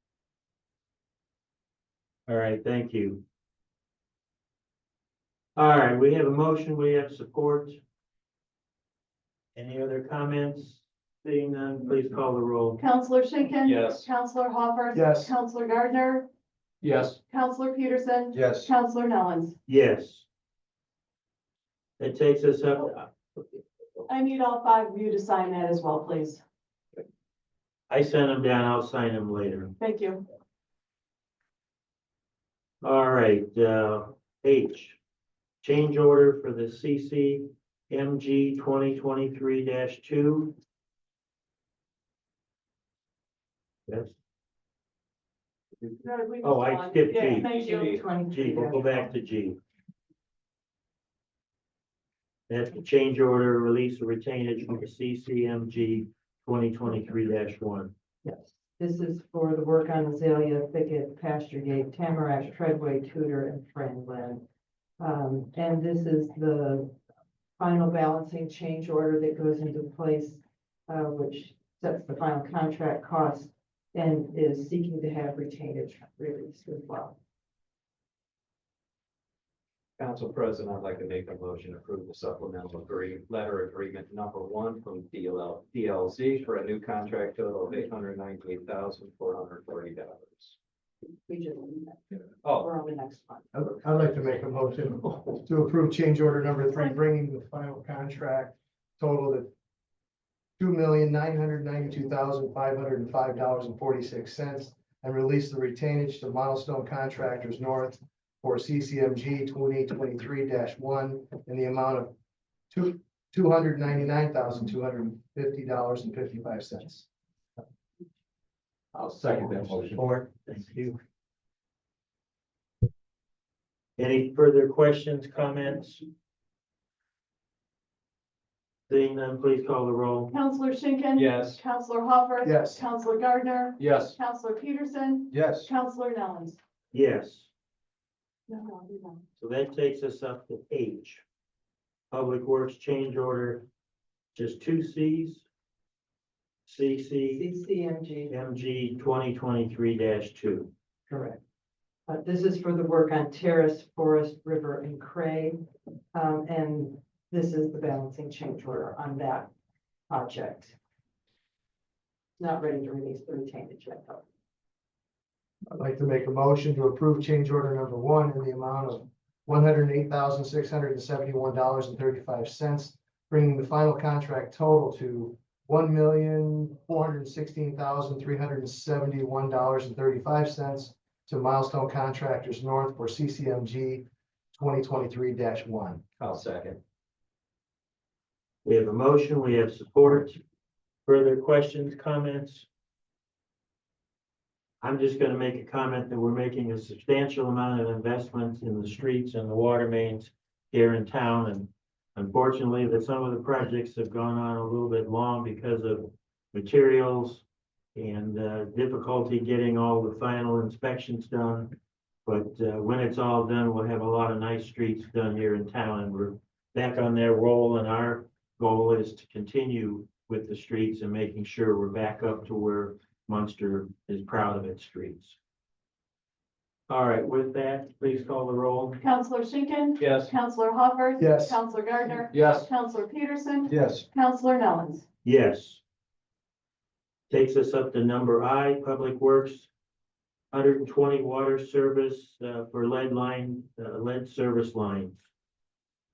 All right, thank you. All right, we have a motion, we have support. Any other comments? Seeing none, please call the roll. Counselor Schinkin. Yes. Counselor Hopper. Yes. Counselor Gardner. Yes. Counselor Peterson. Yes. Counselor Nellens. Yes. That takes us up, I need all five of you to sign that as well, please. I sent them down, I'll sign them later. Thank you. All right, uh, H, change order for the CC MG twenty twenty-three two. Yes, No, we can Oh, I go on. skipped Yeah, G. Thank you. G, we'll go back to G. That's the change order, release of retainage from the CCMG twenty twenty-three one. Yes, this is for the work on Azalea Thicket, Pasture Gate, Tamarack, Treadway, Tudor, and Franklin. Um, and this is the final balancing change order that goes into place, uh, which sets the final contract cost and is seeking to have retainage released as well. Council President, I'd like to make a motion to approve the supplemental agree, letter agreement number one from DLL, DLZ for a new contract total of eight hundred ninety-eight thousand, four hundred forty dollars. We just, Oh, we're on the next one. I'd I'd like to make a motion to approve change order number three, bringing the final contract total to two million nine hundred ninety-two thousand five hundred and five dollars and forty-six cents and release the retainage to Milestone Contractors North for CCMG twenty twenty-three one in the amount of two, two hundred ninety-nine thousand two hundred and fifty dollars and fifty-five cents. I'll second that motion. Support, thank you. Any further questions, comments? Seeing none, please call the roll. Counselor Schinkin. yes. Counselor Hopper. Yes. Counselor Gardner. Yes. Counselor Peterson. Yes. Counselor Nellens. Yes, No, no, you don't. so that takes us up to H. Public Works Change Order, just two Cs. CC. CCMG, MG twenty twenty-three two. correct. Uh, this is for the work on Terrace, Forest, River, and Cray. Um, and this is the balancing change order on that project. Not ready to release the retainage yet, though. I'd like to make a motion to approve change order number one in the amount of one hundred and eight thousand, six hundred and seventy-one dollars and thirty-five cents, bringing the final contract total to one million, four hundred and sixteen thousand, three hundred and seventy-one dollars and thirty-five cents to Milestone Contractors North for CCMG twenty twenty-three one. I'll second. We have a motion, we have support. Further questions, comments? I'm just gonna make a comment that we're making a substantial amount of investments in the streets and the water mains here in town, and unfortunately, that some of the projects have gone on a little bit long because of materials and uh, difficulty getting all the final inspections done. But uh, when it's all done, we'll have a lot of nice streets done here in town, and we're back on their roll, and our goal is to continue with the streets and making sure we're back up to where Munster is proud of its streets. All right, with that, please call the roll. Counselor Schinkin. Yes. Counselor Hopper. Yes. Counselor Gardner. Yes. Counselor Peterson. Yes. Counselor Nellens. Yes. Takes us up to number I, Public Works. Hundred and twenty water service uh, for lead line, uh, lead service lines.